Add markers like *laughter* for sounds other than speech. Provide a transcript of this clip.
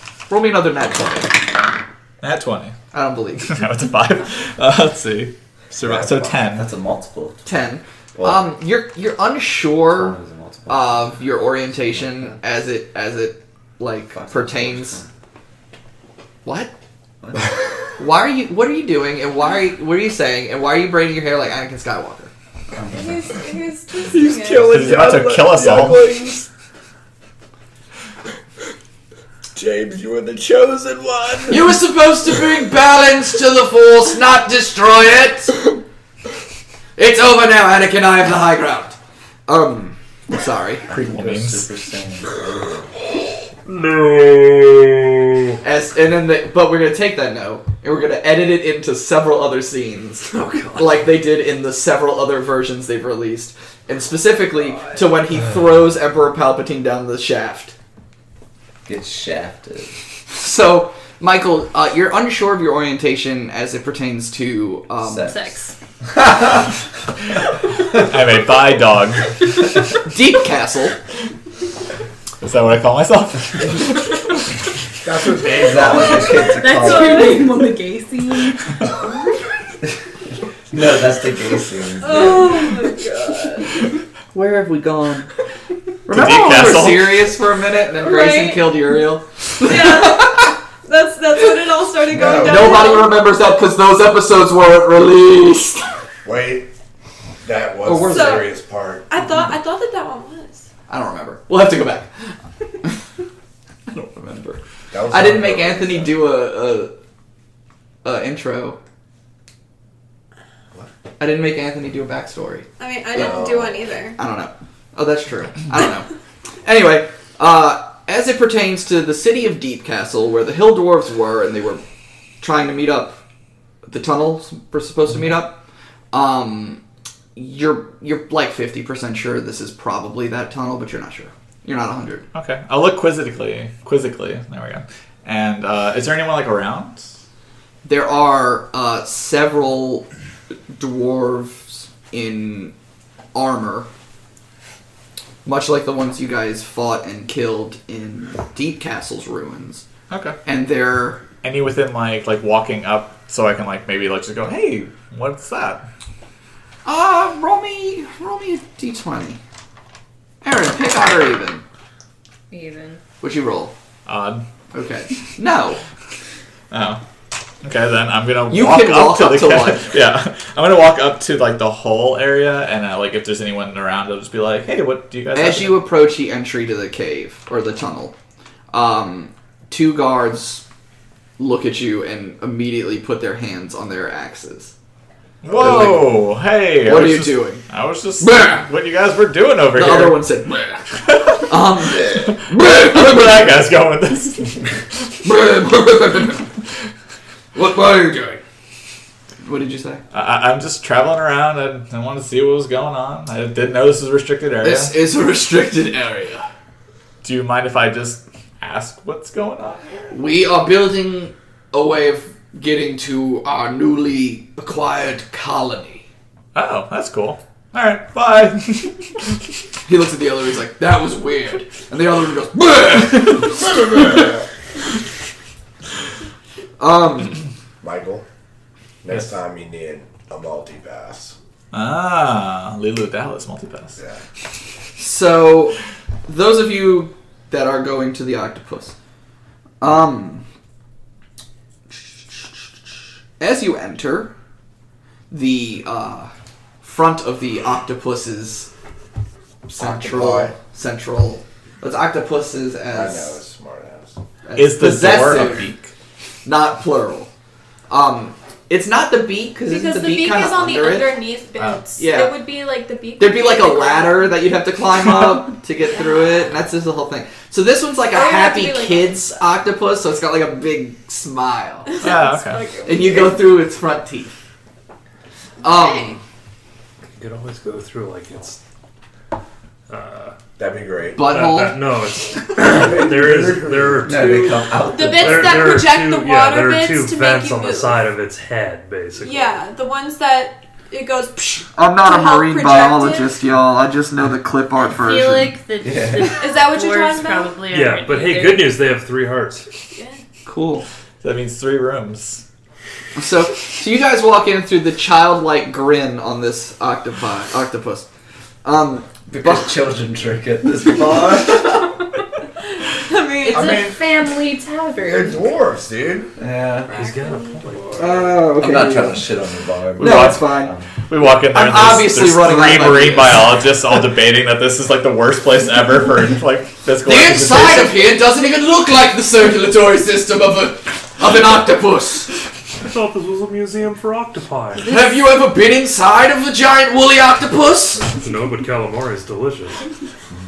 Roll me another nat twenty. At *laughs* 20. I don't believe you. Now it's a 5. *laughs* Uh, let's see. Survive. So 10. That's a multiple. ten. Well- um, you're you're unsure That is a multiple. of your orientation as it as it like Fuck. pertains. What? What? Why are you? What are you doing? And why? Are you, what are you saying? And why are you braiding your hair like Anakin Skywalker? He's, *laughs* he's twisting it. He's about to *laughs* kill *laughs* us all. James, you were the chosen one. You were supposed to bring balance to the force, not destroy it. It's over now, Anakin. I have the high ground. Um, sorry. Prequel Go memes. Super Saiyan. No. As and then, the, but we're gonna take that note and we're gonna edit it into several other scenes, *laughs* Oh god. like they did in the several other versions they've released, and specifically to when he throws Emperor Palpatine down the shaft. Get shafted. So Michael, uh, you're unsure of your orientation as it pertains to um, Sex. *laughs* I'm a bi dog. Deep Castle. Is that what I call myself? That's what Is that what *laughs* the kids are That's called? your *laughs* name on the gay scene. No, that's the gay scene. Where have we gone? Deep Remember when we were Castle. serious for a minute and then Grayson Right. killed Uriel? yeah. That's that's when it all started going No. down. Nobody remembers that because those episodes weren't released. Wait, that was Oh, we're- the serious part. I thought I thought that that one was. *laughs* I don't remember. We'll have to go back. *laughs* I don't remember. That was I didn't not make the- Anthony do a, a, a intro. I didn't make Anthony do a backstory. I mean, I didn't do one either. I don't know. Oh, that's true. I don't know. *laughs* anyway, uh, as it pertains to the city of Deep Castle, where the Hill Dwarves were, and they were trying to meet up, the tunnels were supposed to meet up. Um, you're you're like fifty percent sure this is probably that tunnel, but you're not sure. You're not hundred. Okay, I'll look quizzically. Quizzically, there we go. And uh, is there anyone like around? There are uh, several dwarves in armor, much like the ones you guys fought and killed in Deep Castle's ruins. Okay. and they're Any within like like walking up, so I can like maybe like just go, hey, what's that? uh roll me roll me a D twenty. Aaron, pick odd or even. Even. Would you roll? Odd. Okay. No. Oh. Okay, then I'm gonna You walk can up walk to up the to ca- one. *laughs* yeah. I'm gonna walk up to like the whole area, and uh, like if there's anyone around, I'll just be like, hey, what do you guys? As have you approach the entry to the cave or the tunnel, um, two guards look at you and immediately put their hands on their axes. Whoa! hey, I what are was you just- doing? I was just Bah! what you guys were doing *laughs* over The here. other one said, "Bleh." *laughs* um, *laughs* I don't know where that guy's going with this. *laughs* what are you doing? What did you say? I- I, I'm just traveling around. I, I wanted to see what was going on. I didn't know this was a restricted area. This is a restricted area. Do you mind if I just ask what's going on? We are building a way of getting to our newly acquired colony. Oh, that's cool. All right, *laughs* bye. *laughs* He looks at the other. He's like, "That was weird," and the other one goes, "Bleh!" "Um, Michael, next time you need a multi pass. ah, Lulu Dallas multipass. Yeah. so those of you that are going to the octopus, um, as you enter the uh, front of the octopus's central Octopi. central. That's octopuses I know, it's as, smart ass. as Is the door a possessive. peak? not plural. Um, it's not the beak because Because the, the beak kind is of on under the it? Oh, underneath bits. Yeah. It would be like the beak. There'd would be like a the- ladder *laughs* that you'd have to climb up to get through it, and that's just the whole thing. So this one's like a Or it'd have to happy be like- kids octopus, so it's got like a big smile, Ah, okay. and you go through its front teeth. Okay. Um, You could always go through like it's. Uh, That'd be great. that, that- butthole. no, it's, *laughs* there is there are two. No, they come out. The the- bits there- that there are project two- the water yeah, there are bits two to make vents you on the move. side of its head, basically. Yeah, the ones that it goes. *laughs* Psh, I'm not to a help marine project biologist, y'all. I just know the clip art I feel like the, Yeah. the *laughs* Is that what you're dwarves talking about? Probably Yeah, aren't but hey, either. good news—they have three hearts. Cool. That means three rooms. So, so you guys walk in through the childlike grin on this octopi, octopus. Um, because children drink at this bar. I mean, It's it's I a mean- family They're tavern. dwarves, dude. yeah. He's got a point. oh, okay. I'm not trying to shit on the bar. *laughs* but- No, it's fine. We walk in there. I'm and there's, obviously there's running out three of marine ideas. biologists all debating that this is like the worst place ever for *laughs* like physical. The inside education. of here doesn't even look like the circulatory system of a of an octopus. I thought this was a museum for octopi. Have you ever been inside of the giant woolly octopus? no, but calamari is delicious.